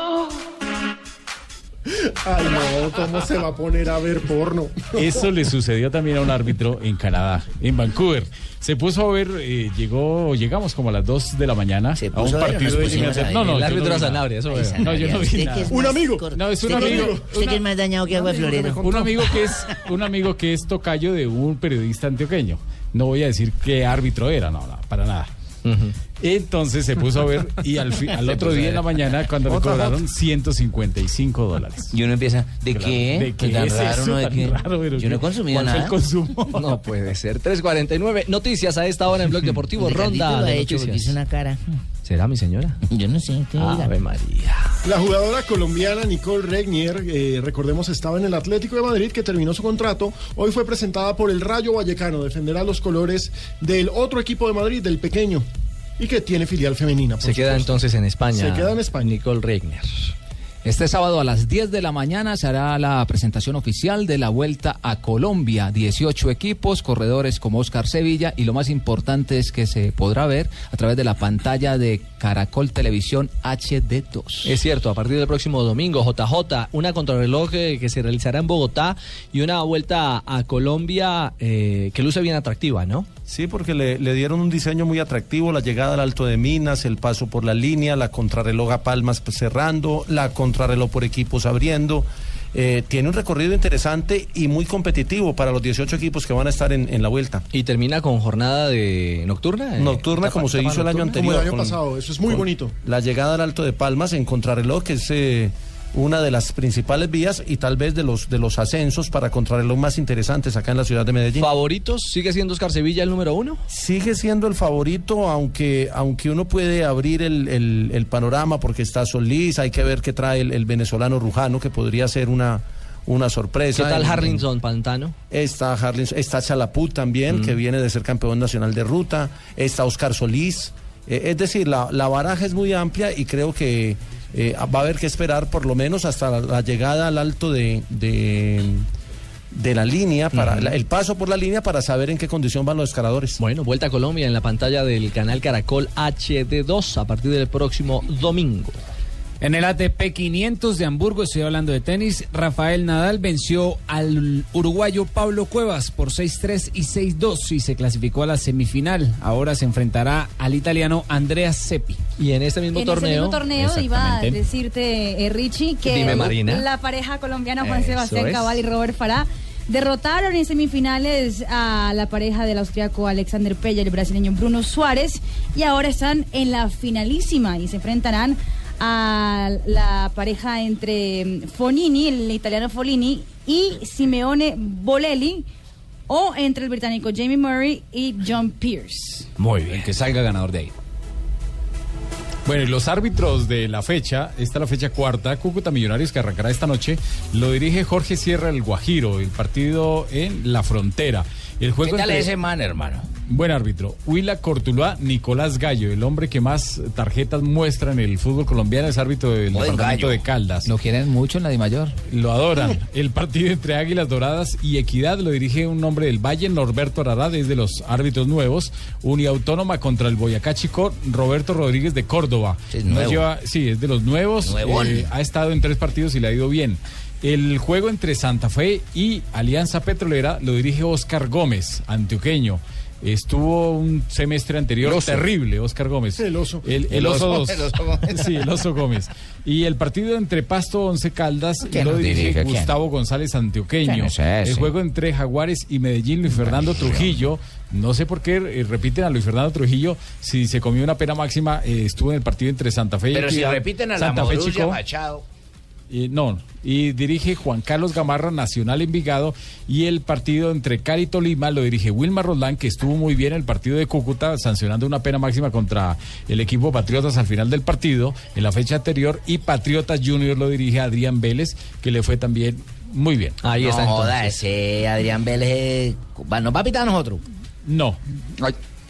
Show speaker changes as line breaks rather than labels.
Ay, no, ¿cómo se va a poner a ver porno?
Eso le sucedió también a un árbitro en Canadá, en Vancouver. Se puso a ver, eh, llegó, llegamos como a las 2 de la mañana
Se
a un
puso a ver,
partido
nos
de
pusimos a ver.
No, no,
El
yo
árbitro
no vi
era
nada.
Sanabria, eso veo.
No, yo no
Usted
vi
que
nada.
es más corto.
No, es un
Usted que-
amigo.
Usted que es más dañado que agua florera.
Un amigo que es un amigo que es tocayo de un periodista antioqueño. No voy a decir qué árbitro era, no, no, para nada. Entonces se puso a ver y al, fi- al
Se
otro
puso a
día en
ver.
la mañana cuando le
Otra
cobraron 155 dólares.
Y uno empieza, ¿de
Claro,
qué? Pues
¿de
Pues
qué
Tan
es
raro,
eso?
¿no? ¿De
Tan
qué?
raro, pero
Yo no he
¿qué?
consumido
¿Cuál fue
nada.
el consumo?
No puede ser. 349. Noticias a esta hora en Blog Deportivo.
Ricardito
Ronda
lo ha
de
hecho porque
noticias.
hizo una cara.
¿Será mi señora?
Yo no sé. usted diga.
Ave María.
La jugadora colombiana Nicole Regnier, eh, recordemos, estaba en el Atlético de Madrid que terminó su contrato. Hoy fue presentada por el Rayo Vallecano. Defenderá los colores del otro equipo de Madrid, del pequeño, y que tiene filial femenina. por
Se queda
supuesto.
entonces en España.
Se queda en España.
Nicole Regner.
Este sábado a las 10 de la mañana se hará la presentación oficial de la Vuelta a Colombia. 18 equipos, corredores como Oscar Sevilla y lo más importante es que se podrá ver a través de la pantalla de Caracol Televisión HD2.
Es cierto, a partir del próximo domingo, JJ, una contrarreloj eh, que se realizará en Bogotá y una vuelta a Colombia eh, que luce bien atractiva, ¿no?
Sí, porque le, le dieron un diseño muy atractivo, la llegada al Alto de Minas, el paso por la línea, la contrarreloj a Palmas pues, cerrando, la contrarreloj por equipos abriendo. Eh, tiene un recorrido interesante y muy competitivo para los 18 equipos que van a estar en, en la vuelta.
Y termina con jornada de nocturna. eh,
Nocturna
etapa-
como se
etapa
hizo el año
nocturna.
anterior.
Como el año
con-
pasado, eso es muy
con
bonito.
La llegada al Alto de Palmas en contrarreloj, que es eh, una de las principales vías y tal vez de los, de los ascensos para contrarreloj más interesantes acá en la ciudad de Medellín.
¿Favoritos? ¿Sigue siendo Oscar Sevilla el número uno?
Sigue siendo el favorito, aunque, aunque uno puede abrir el, el- el panorama porque está Solís, hay que ver qué trae el, el venezolano Rujano, que podría ser una, una
¿Qué
sorpresa.
tal
En-
Harlinson Pantano?
Está Harlin, está Chalaput también, que viene de ser campeón nacional de ruta, está Oscar Solís. Eh, es decir, la, la baraja es muy amplia y creo que eh, va a haber que esperar por lo menos hasta la, la llegada al alto de, de, de la línea, para la- el paso por la línea para saber en qué condición van los escaladores.
Bueno, vuelta a Colombia en la pantalla del canal Caracol HD2 a partir del próximo domingo.
En el ATP 500 de Hamburgo, estoy hablando de tenis, Rafael Nadal venció al uruguayo Pablo Cuevas por 6-3 y 6-2 y se clasificó a la semifinal. Ahora se enfrentará al italiano Andrea Seppi.
Y en este
En ese mismo torneo iba a decirte, eh, Richie, que
Dime, Marina.
la pareja colombiana Juan
Eso
Sebastián
es.
Cabal y Robert Farah derrotaron en semifinales a la pareja del austriaco Alexander Pella y el brasileño Bruno Suárez y ahora están en la finalísima y se enfrentarán a la pareja entre mm, Fonini, el italiano Folini, y Simeone Bolelli, o entre el británico Jamie Murray y John Pierce.
Muy bien. que salga ganador de ahí.
Bueno, y los árbitros de la fecha, esta es la fecha cuarta, Cúcuta Millonarios que arrancará esta noche, lo dirige Jorge Sierra el Guajiro, el partido en la frontera. El juego
¿Qué tal
entre-
ese man, hermano?
Buen árbitro. Huila Cortuluá, Nicolás Gallo, el hombre que más tarjetas muestra en el fútbol colombiano, es árbitro del
Buen
departamento
Gallo.
de Caldas. Lo
quieren mucho en la Dimayor.
Lo adoran. El partido entre Águilas Doradas y Equidad lo dirige un hombre del Valle, Norberto Arad, es de los árbitros nuevos. Uniautónoma contra el Boyacá Chico, Roberto Rodríguez de Córdoba.
es
No
nuevo.
lleva- sí, es de los nuevos. eh,
Nuevón.
ha estado en tres partidos y le ha ido bien. El juego entre Santa Fe y Alianza Petrolera lo dirige Oscar Gómez, antioqueño. Estuvo un semestre anterior
El oso.
terrible, Oscar Gómez.
El oso.
El, el
El
oso,
oso.
dos.
El oso Gómez.
Sí, el oso Gómez. Y el partido entre Pasto Once Caldas
¿Quién
lo
nos
dirige,
dirige? ¿Quién?
Gustavo González Antioqueño.
¿Quién es ese?
el juego entre Jaguares y Medellín, Luis Fernando Trujillo. No sé por qué eh, repiten a Luis Fernando Trujillo si se comió una pena máxima, eh, estuvo en el partido entre Santa Fe y
Pero si
Equidad.
repiten a la
Santa Fe
Morusia
Chico.
Machado.
Y, no, y dirige Juan Carlos Gamarra, Nacional Envigado, y el partido entre Cali y Tolima lo dirige Wilmar Roldán, que estuvo muy bien en el partido de Cúcuta, sancionando una pena máxima contra el equipo Patriotas al final del partido, en la fecha anterior, y Patriotas Junior lo dirige Adrián Vélez, que le fue también muy bien.
no joda,
entonces.
ese Adrián Vélez eh, va- nos va a pitar a nosotros.
No.